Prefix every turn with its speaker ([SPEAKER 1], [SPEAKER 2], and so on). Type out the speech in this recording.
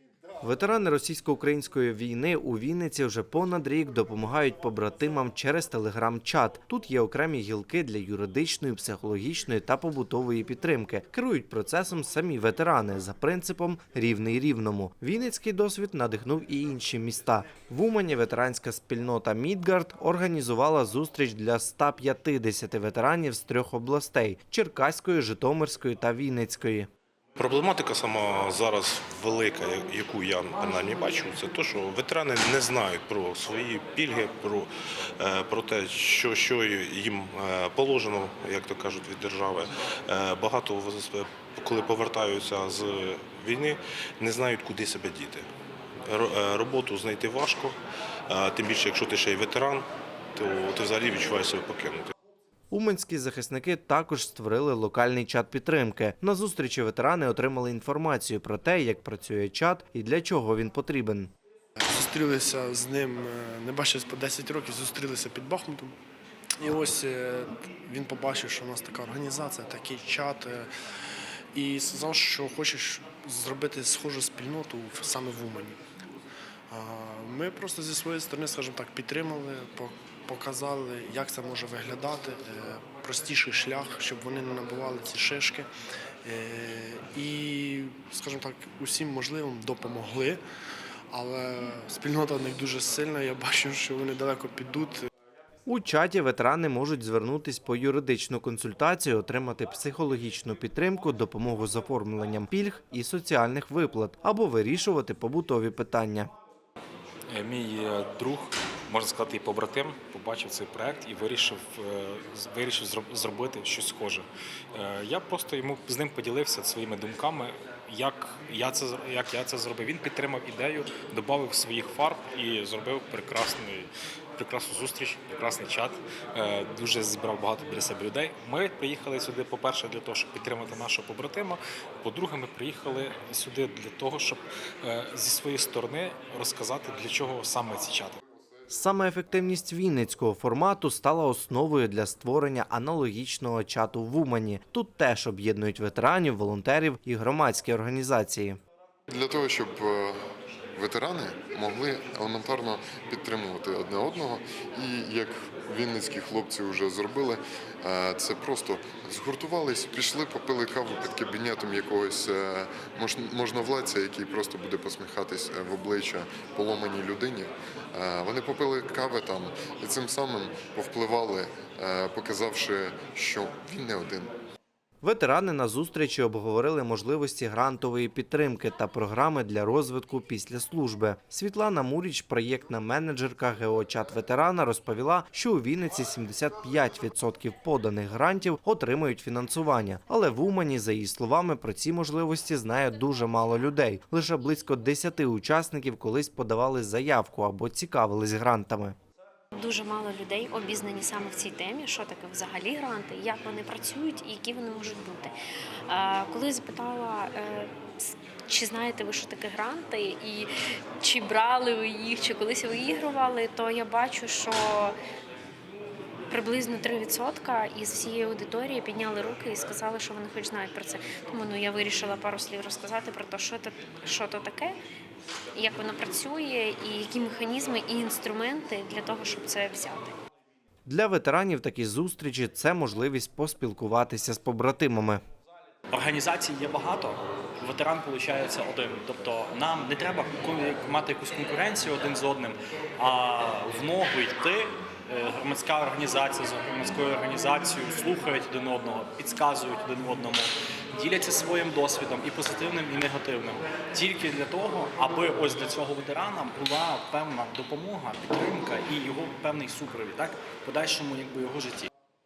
[SPEAKER 1] Ветерани російсько-української війни у Вінниці вже понад рік допомагають побратимам через телеграм-чат. Тут є окремі гілки для юридичної, психологічної та побутової підтримки. Керують процесом самі ветерани за принципом рівний рівному. Вінницький досвід надихнув і інші міста. В Умані ветеранська спільнота Мідгард організувала зустріч для 150 ветеранів з трьох областей: Черкаської, Житомирської та Вінницької.
[SPEAKER 2] Проблематика сама зараз велика, яку я принаймні бачу, це те, що ветерани не знають про свої пільги, про, е, про те, що, що їм е, положено, як то кажуть, від держави. Е, Багато коли повертаються з війни, не знають, куди себе діти. Роботу знайти важко, тим більше, якщо ти ще й ветеран, то ти взагалі відчуваєш себе покинути.
[SPEAKER 1] Уманські захисники також створили локальний чат підтримки. На зустрічі ветерани отримали інформацію про те, як працює чат і для чого він потрібен.
[SPEAKER 3] Зустрілися з ним, е, не бачились по 10 років, зустрілися під Бахмутом. І ось е, він побачив, що у нас така організація, такий чат. е, І сказав, що хочеш зробити схожу спільноту саме в Умані. Ми просто зі своєї сторони, скажімо так, підтримали, показали, як це може виглядати, е, простіший шлях, щоб вони не набували ці шишки. Е, І, скажімо так, усім можливим допомогли. Але спільнота в них дуже сильна. Я бачу, що вони далеко підуть.
[SPEAKER 1] У чаті ветерани можуть звернутись по юридичну консультацію, отримати психологічну підтримку, допомогу з оформленням пільг і соціальних виплат або вирішувати побутові питання.
[SPEAKER 4] Е, Мій е, друг, можна сказати, і побратим, побачив цей проект і вирішив, е, вирішив зробити щось схоже. Я просто йому з ним поділився своїми думками, як я це як я це зробив. Він підтримав ідею, додав своїх фарб і зробив прекрасний. Прекрасну зустріч, прекрасний чат. Е, Дуже зібрав багато біля себе людей. Ми приїхали сюди, по-перше, для того, щоб підтримати нашого побратима. По-друге, ми приїхали сюди для того, щоб е, зі своєї сторони розказати, для чого саме ці чати.
[SPEAKER 1] Саме ефективність вінницького формату стала основою для створення аналогічного чату в Умані. Тут теж об'єднують ветеранів, волонтерів і громадські організації.
[SPEAKER 5] Для того, щоб е, ветерани могли елементарно підтримувати одне одного. І як вінницькі хлопці вже зробили, е, це просто згуртувались, пішли, попили каву під кабінетом якогось е, можновладця, який просто буде посміхатись е, в обличчя поломаній людині. Вони попили кави там і цим самим повпливали, показавши, що він не один.
[SPEAKER 1] Ветерани на зустрічі обговорили можливості грантової підтримки та програми для розвитку після служби. Світлана Муріч, проєктна менеджерка ГеоЧат ветерана, розповіла, що у Вінниці 75% поданих грантів отримують фінансування. Але в Умані, за її словами, про ці можливості знає дуже мало людей. Лише близько 10 учасників колись подавали заявку або цікавились грантами.
[SPEAKER 6] Дуже мало людей обізнані саме в цій темі, що таке взагалі гранти, як вони працюють і які вони можуть бути. Коли я запитала, е, чи знаєте ви, що таке гранти, і чи брали ви їх, чи колись виігрували, то я бачу, що приблизно 3% із всієї аудиторії підняли руки і сказали, що вони хоч знають про це. Тому ну я вирішила пару слів розказати про те, що то, що то таке, як воно працює, і які механізми і інструменти для того, щоб це взяти.
[SPEAKER 1] Для ветеранів такі зустрічі це можливість поспілкуватися з побратимами.
[SPEAKER 7] Організацій є багато. Ветеран виходить один. Тобто нам не треба мати якусь конкуренцію один з одним, а в ногу йти. Е, Громадська організація з громадською організацією слухають один одного, підказують один одному, діляться своїм досвідом і позитивним, і негативним. Тільки для того, аби ось для цього ветерана була певна допомога, підтримка і його певний супровід, так подальшому, якби його житті.